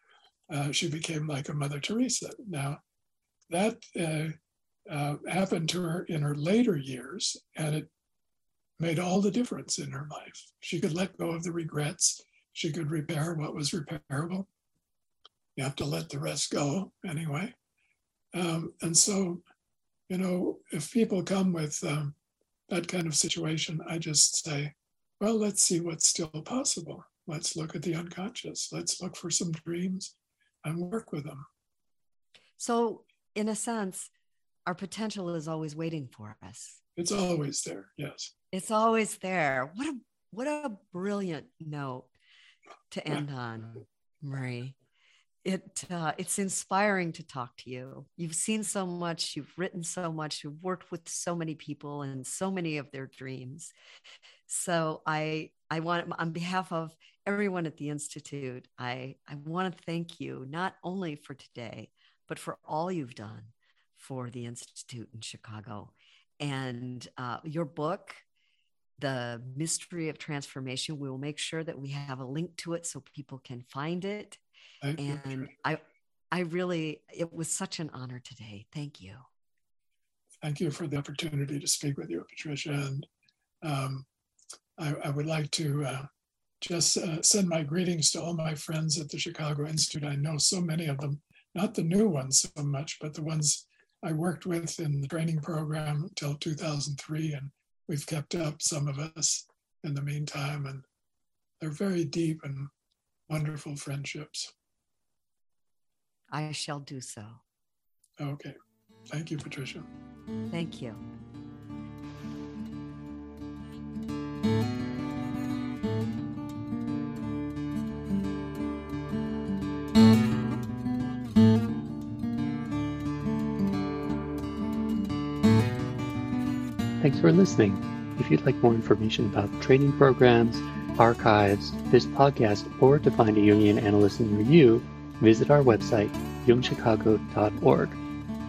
Uh, she became like a Mother Teresa. Now, that uh, uh, happened to her in her later years, and it made all the difference in her life. She could let go of the regrets. She could repair what was repairable. You have to let the rest go anyway. Um, and so, you know, if people come with um, that kind of situation, I just say, well, let's see what's still possible. Let's look at the unconscious. Let's look for some dreams and work with them. So, in a sense, our potential is always waiting for us. It's always there. Yes. It's always there. What a what a brilliant note to end on, Murray it uh, it's inspiring to talk to you. You've seen so much, you've written so much, you've worked with so many people and so many of their dreams. So I I want on behalf of everyone at the institute, I I want to thank you not only for today, but for all you've done for the institute in Chicago, and uh, your book. The mystery of transformation. We will make sure that we have a link to it so people can find it Thank and you. I, I really, it was such an honor today. Thank you. Thank you for the opportunity to speak with you, Patricia. And um, I, I, would like to uh, just uh, send my greetings to all my friends at the Chicago Institute. I know so many of them, not the new ones so much, but the ones I worked with in the training program until 2003. And we've kept up, some of us, in the meantime. And they're very deep and wonderful friendships. I shall do so. Okay. Thank you, Patricia. Thank you. Thanks for listening. If you'd like more information about training programs, archives, this podcast, or to find a Jungian analyst in review, visit our website, jungchicago.org.